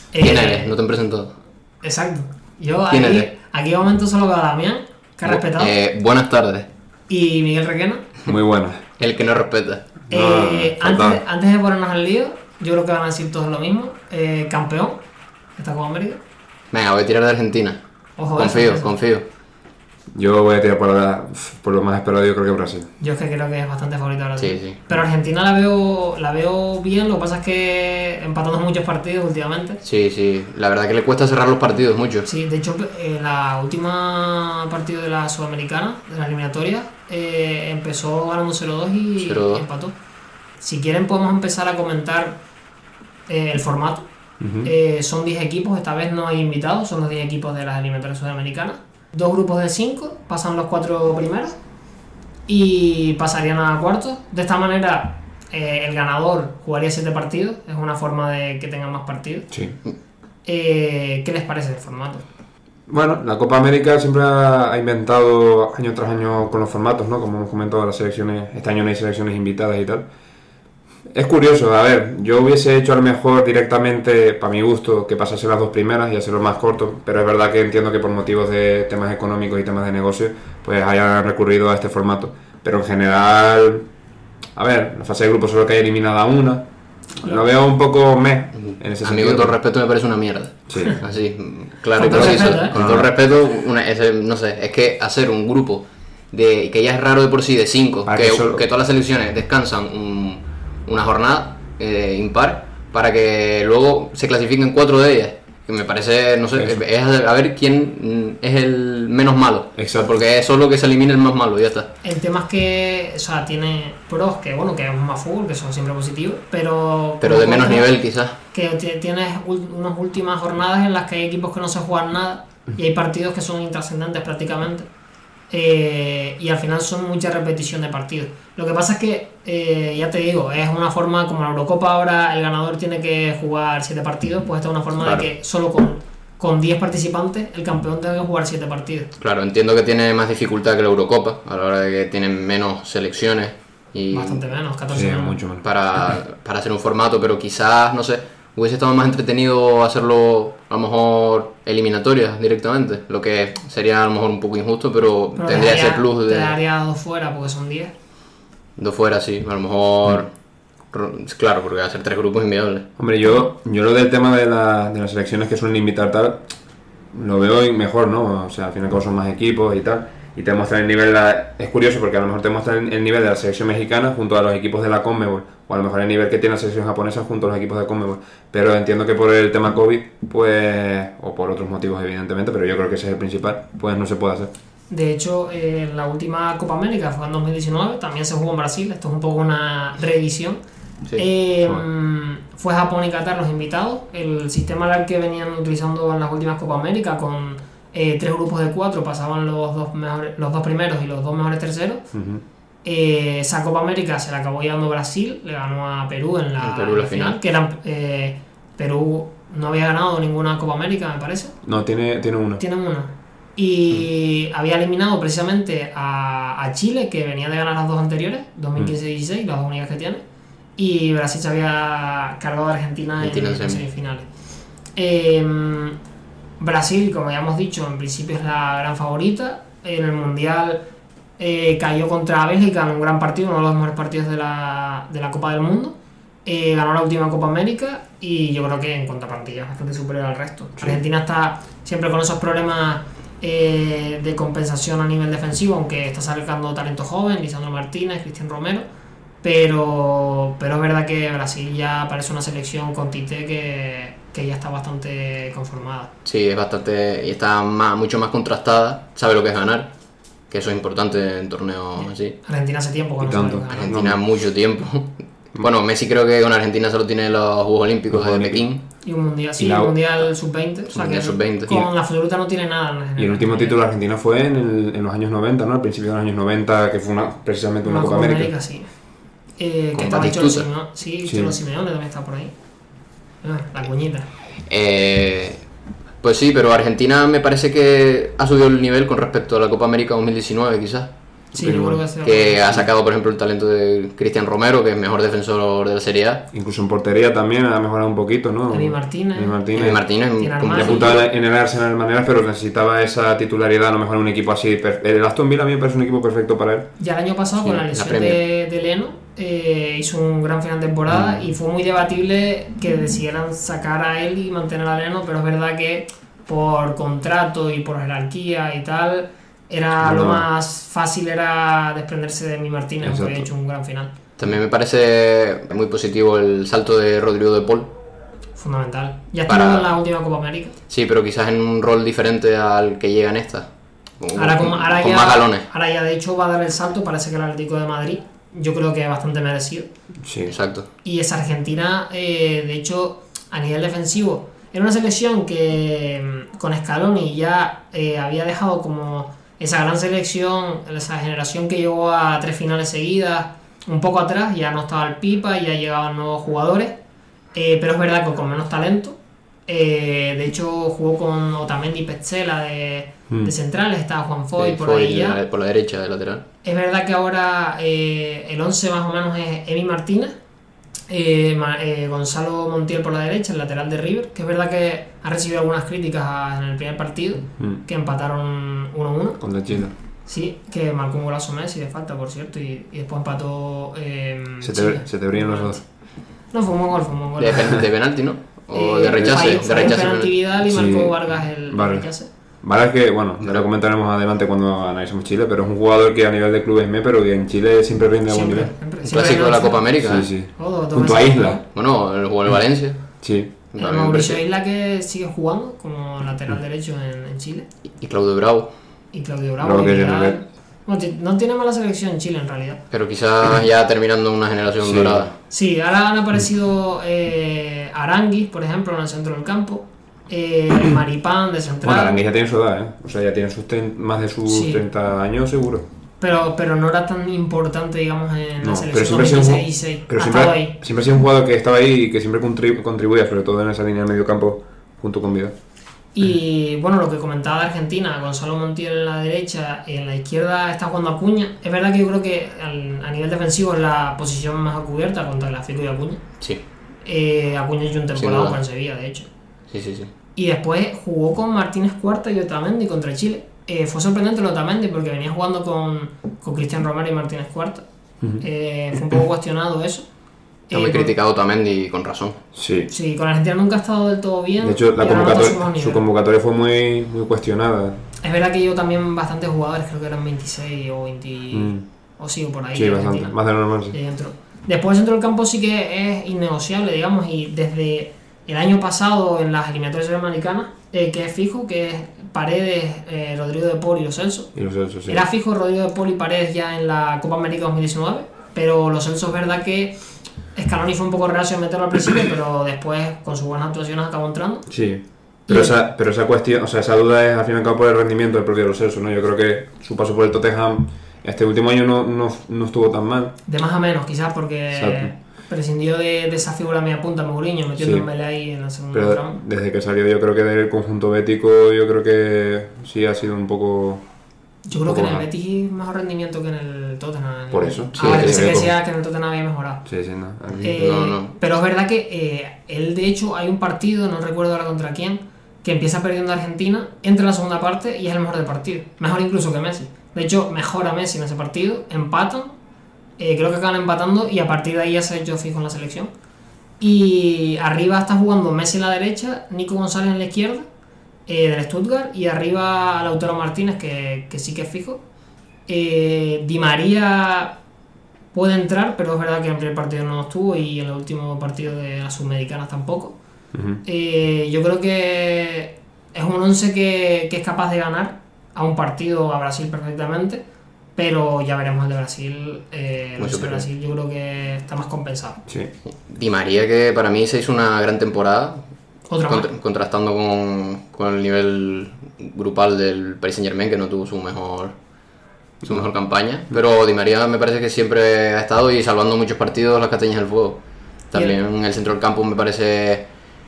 Eh, ¿Quién eres? No te han presentado. Exacto. Yo ¿Quién aquí, eres? aquí de momento solo veo a Damián, que ha respetado, Eh, buenas tardes. y Miguel Requena. Muy buena. El que no respeta. Eh, Ah, antes, fatal. antes de ponernos al lío, yo creo que van a decir todos lo mismo. Eh, campeón, esta Copa América. Venga, voy a tirar de Argentina. Ojo, confío, eso, eso. confío. Yo voy a tirar por, la- por lo más esperado, yo creo que Brasil. Yo es que creo que es bastante favorito ahora Sí, sí. Pero Argentina la veo, la veo bien, lo que pasa es que empatando muchos partidos últimamente. Sí, sí. La verdad que le cuesta cerrar los partidos mucho. Sí, de hecho, eh, la última partido de la Sudamericana, de la eliminatoria, eh, empezó ganando 0-2 y 0-2. empató. Si quieren, podemos empezar a comentar eh, el formato. Eh, son 10 equipos, esta vez no hay invitados, son los 10 equipos de las eliminatorias sudamericanas. Dos grupos de 5, pasan los cuatro primeros y pasarían a cuartos. De esta manera, eh, el ganador jugaría 7 partidos, es una forma de que tengan más partidos. Sí. Eh, ¿Qué les parece el formato? Bueno, la Copa América siempre ha ha inventado año tras año con los formatos, ¿no? Como hemos comentado, las selecciones, este año no hay selecciones invitadas y tal. Es curioso, a ver, yo hubiese hecho a lo mejor directamente, para mi gusto, que pasase las dos primeras y hacerlo más corto, pero es verdad que entiendo que por motivos de temas económicos y temas de negocio, pues hayan recurrido a este formato. Pero en general, a ver, en la fase de grupo solo que hay eliminada una, lo veo un poco meh en ese sentido. Amigo, con todo respeto me parece una mierda. Sí. Así, mm, claro y Con todo conciso. respeto, ¿eh? Con todo respeto, una- ese- no sé, es que hacer un grupo de que ya es raro de por sí, de cinco, Para que, que solo- que todas las selecciones descansan un- una jornada eh, impar para que luego se clasifiquen cuatro de ellas. Que me parece, no sé, Eso. es a ver quién mm, es el menos malo. Exacto. Porque es solo que se elimina el más malo, y ya está. El tema es que, o sea, tiene pros que, bueno, que es más fútbol, que son siempre positivos, pero... Pero de como menos contra, nivel, quizás. Que ti- tienes ul- unas últimas jornadas en las que hay equipos que no se juegan nada y hay partidos que son intrascendentes prácticamente. Eh, y al final son mucha repetición de partidos. Lo que pasa es que, eh, ya te digo, es una forma, como la Eurocopa ahora el ganador tiene que jugar 7 partidos, pues esta es una forma Claro. de que solo con, con 10 participantes el campeón tenga que jugar 7 partidos. Claro, entiendo que tiene más dificultad que la Eurocopa, a la hora de que tienen menos selecciones y Bastante menos, 14 Sí, menos. mucho menos. para, para hacer un formato, pero quizás, no sé, hubiese estado más entretenido hacerlo a lo mejor eliminatorias directamente, lo que sería a lo mejor un poco injusto, pero, Pero tendría te daría- ese plus Te de, daría dos fuera porque son 10. de fuera, sí, a lo mejor, ro- claro, porque hacer tres grupos es inviable. Hombre, yo, yo lo del tema de, la- de las selecciones que suelen invitar tal, lo veo mejor, ¿no? O sea, al final cabo son más equipos y tal. Y te muestran el nivel, la- es curioso porque a lo mejor te muestran el nivel de la selección mexicana junto a los equipos de la Conmebol, o a lo mejor el nivel que tiene la selección japonesa junto a los equipos de Conmebol. Pero entiendo que por el tema COVID, pues, o por otros motivos evidentemente, pero yo creo que ese es el principal, pues no se puede hacer. De hecho, eh, la última Copa América fue en 2019, también se jugó en Brasil, esto es un poco una reedición. Sí, Eh, joder. mm, fue Japón y Qatar los invitados, el sistema era el que venían utilizando en las últimas Copa América con eh, tres grupos de cuatro, pasaban los dos, mejores, los dos primeros y los dos mejores terceros. Ujú. Eh, esa Copa América se la acabó llevando Brasil, le ganó a Perú en la, En Perú la final. que eran, eh, Perú no había ganado ninguna Copa América, me parece. No, tiene, tiene uno. Mm. Tienen una. Y había eliminado precisamente a, a Chile, que venía de ganar las dos anteriores, 2015 y Mm. 16, las dos únicas que tiene. Y Brasil se había cargado a Argentina, Argentina en en las semi. semifinales. Eh, Brasil, como ya hemos dicho, en principio es la gran favorita. En el Mundial eh, cayó contra Bélgica en un gran partido, uno de los mejores partidos de la, de la Copa del Mundo. Eh, ganó la última Copa América y yo creo que en contrapartida es bastante superior al resto. Argentina está siempre con esos problemas eh, de compensación a nivel defensivo, aunque está sacando talento joven, Lisandro Martínez, Cristian Romero. Pero, pero es verdad que Brasil ya parece una selección con Tite que, que ya está bastante conformada. Sí, es bastante, y está más, mucho más contrastada, sabe lo que es ganar, que eso es importante en torneos así. Argentina hace tiempo que Y no sabe tanto. ganar. Argentina mucho tiempo. Bueno, Messi creo que con Argentina solo tiene los Juegos Olímpicos Los Juegos de Pekín. Y un mundial, sí, Y la- un mundial sub-20. O sea Mundial que sub-20. Con la absoluta no tiene nada. en general. Y el último título de Argentina fue en, el- en los años 90, ¿no? Al principio de los años 90, que fue una, precisamente una, Copa América. sí. Eh, Con que estaba Cholo Batistuta. Simeone. Sí, Sí. Cholo Simeone también está por ahí. Ah, La cuñita. Eh, Pues sí, pero Argentina me parece que ha subido el nivel con respecto a la Copa América 2019, quizás. Sí, Pero yo creo bueno, que será. Que ha sacado, por ejemplo, el talento de Cristian Romero, que es mejor defensor de la Serie A. Incluso en portería también ha mejorado un poquito, ¿no? Emi Martínez. Emi Y Martínez. Martínez Tiene cumple- armario. Disputaba en el Arsenal de manera, pero necesitaba esa titularidad, a lo mejor en un equipo así. per- El Aston Villa a mí me parece un equipo perfecto para él. Ya el año pasado, Sí, con la la lesión Premier. de, de Leno, eh, hizo un gran final de temporada y fue muy debatible que decidieran sacar a él y mantener a Leno, pero es verdad que por contrato y por jerarquía y tal, era No. lo más fácil era desprenderse de mi Martínez, que había Exacto. hecho un gran final. También me parece muy positivo el salto de Rodrigo de Paul. Fundamental. Ya estuvo Para- en la última Copa América. Sí, pero quizás en un rol diferente al que llega en esta. Con- Ahora, con, ahora con ya, más galones. ahora ya, de hecho, va a dar el salto. Parece que el Atlético de Madrid, yo creo que es bastante merecido. Sí. Exacto. Y esa Argentina, eh, de hecho, a nivel defensivo, era una selección que mm, con Scaloni ya eh, había dejado como esa gran selección, esa generación que llegó a tres finales seguidas, un poco atrás, ya no estaba el Pipa, ya llegaban nuevos jugadores, eh, pero es verdad que con menos talento. Eh, de hecho, jugó con Otamendi y Petzela de, Mm. de centrales, estaba Juan Foy Sí, por Foy ahí de ya. la- por la derecha, de lateral. Es verdad que ahora eh, el 11 más o menos es Emi Martínez, eh, Ma- eh, Gonzalo Montiel por la derecha, el lateral de River, que es verdad que ha recibido algunas críticas a- en el primer partido, Mm. que empataron 1-1, Con la China. sí, que marcó un golazo Messi de falta, por cierto, y, y después empató... em, Se Chile. te, se te brillan los dos. No, fue un buen gol, fue un buen gol. De, pen- de penalti, ¿no? O Eh, de rechace. falló- de falló rechace un penalti Vidal y Sí. marcó Vargas el Vale. rechace. Vale, es que, bueno, ya lo comentaremos adelante cuando analizamos Chile, pero es un jugador que a nivel de clubes me, pero que en Chile siempre rinde a buen Siempre, nivel. siempre- Un siempre clásico de la ganamos. Copa América. Sí, ¿eh? sí. Oh, dos- dos Junto a veces. Isla. Bueno, el juego del Valencia. Sí. Eh, También Mauricio parece- Isla que sigue jugando como lateral derecho en, en Chile. Y Claudio Bravo. Y Claudio Bravo. Bravo que que tiene ya- nivel. Bueno, ti- no tiene mala selección en Chile en realidad. Pero quizás ya terminando una generación Sí. dorada. Sí, ahora han aparecido eh, Aranguis, por ejemplo, en el centro del campo. Eh, Maripán de Bueno, central. Aranguis ya tiene su edad, ¿eh? O sea, ya tiene sus ten- más de sus Sí. 30 años seguro. pero, pero no era tan importante, digamos, en No, la pero selección siempre ha sido, un, 2016. pero Ha siempre, estado "Ah, ahí. siempre ha sido un jugador que estaba ahí y que siempre contribu- contribuía, sobre todo en esa línea de medio campo, junto con Vida. Y bueno, lo que comentaba de Argentina, Gonzalo Montiel en la derecha y en la izquierda está jugando Acuña. Es verdad que yo creo que al- a nivel defensivo es la posición más cubierta contra el Fico y Acuña. Sí, Eh, Acuña hizo un temporada duda. con el Sevilla, de hecho. sí, sí. sí. Y después jugó con Martínez Cuarta y Otamendi contra Chile. Eh, fue sorprendente lo de Otamendi porque venía jugando con, con Cristian Romero y Martínez Cuarta. Eh, fue un poco cuestionado eso. Está Eh, muy con- criticado también y con razón. Sí. Sí, con Argentina nunca ha estado del todo bien. De hecho, la y ahora no está a su convocatoria, mejor su nivel. convocatoria fue muy, muy cuestionada. Es verdad que yo también bastantes jugadores, creo que eran 26 o 20. Mm. O sí, o por ahí. Sí, de bastante. Argentina. Más de lo normal, sí. de dentro. Después el centro del campo sí que es innegociable, digamos, y desde el año pasado en las eliminatorias americanas, eh, que es fijo, que es Paredes, eh, Rodrigo de Paul y Los Celso. Y los otros, sí. Era fijo Rodrigo de Paul y Paredes ya en la Copa América 2019, pero Los Celso es verdad que Scaloni fue un poco reacio a meterlo al principio, pero después con sus buenas actuaciones acabó entrando. Sí. Pero esa, pero esa cuestión, o sea, esa duda es al fin y al cabo por el rendimiento del propio Roselso, ¿no? Yo creo que su paso por el Tottenham este último año no, no, no estuvo tan mal. De más a menos, quizás porque Exacto. prescindió de, de esa figura media punta Mourinho, metió Sí. un Dembélé ahí en el segundo Pero tramo. desde que salió yo creo que del conjunto bético, yo creo que sí ha sido un poco... Yo creo que en el Ojalá. Betis mejor rendimiento que en el Tottenham. Por eso. Ah, vale, Sí, pensé sí, que sí. decía que en el Tottenham había mejorado. Sí, sí, no. a mí- Eh, No, no. Pero es verdad que eh, él, de hecho, hay un partido, no recuerdo ahora contra quién, que empieza perdiendo a Argentina, entra en la segunda parte y es el mejor del partido. Mejor incluso que Messi. De hecho, mejora Messi en ese partido, empatan, eh, creo que acaban empatando y a partir de ahí ya se ha hecho fijo en la selección. Y arriba está jugando Messi en la derecha, Nico González en la izquierda, eh, del Stuttgart, y arriba Lautaro Martínez, que, que sí que es fijo. Eh, Di María puede entrar, pero es verdad que en el primer partido no estuvo y en el último partido de las sudamericanas tampoco. Ujú. Eh, yo creo que es un 11 que, que es capaz de ganar a un partido a Brasil perfectamente, pero ya veremos el de Brasil. Eh, el 11 Muy de superior. Brasil yo creo que está más compensado. Sí. Di María, que para mí se hizo una gran temporada, Otra más. contra- contrastando con, con el nivel grupal del Paris Saint Germain, que no tuvo su mejor su mejor campaña. Pero Di María me parece que siempre ha estado y salvando muchos partidos las castañas del fuego. También el centro del campo me parece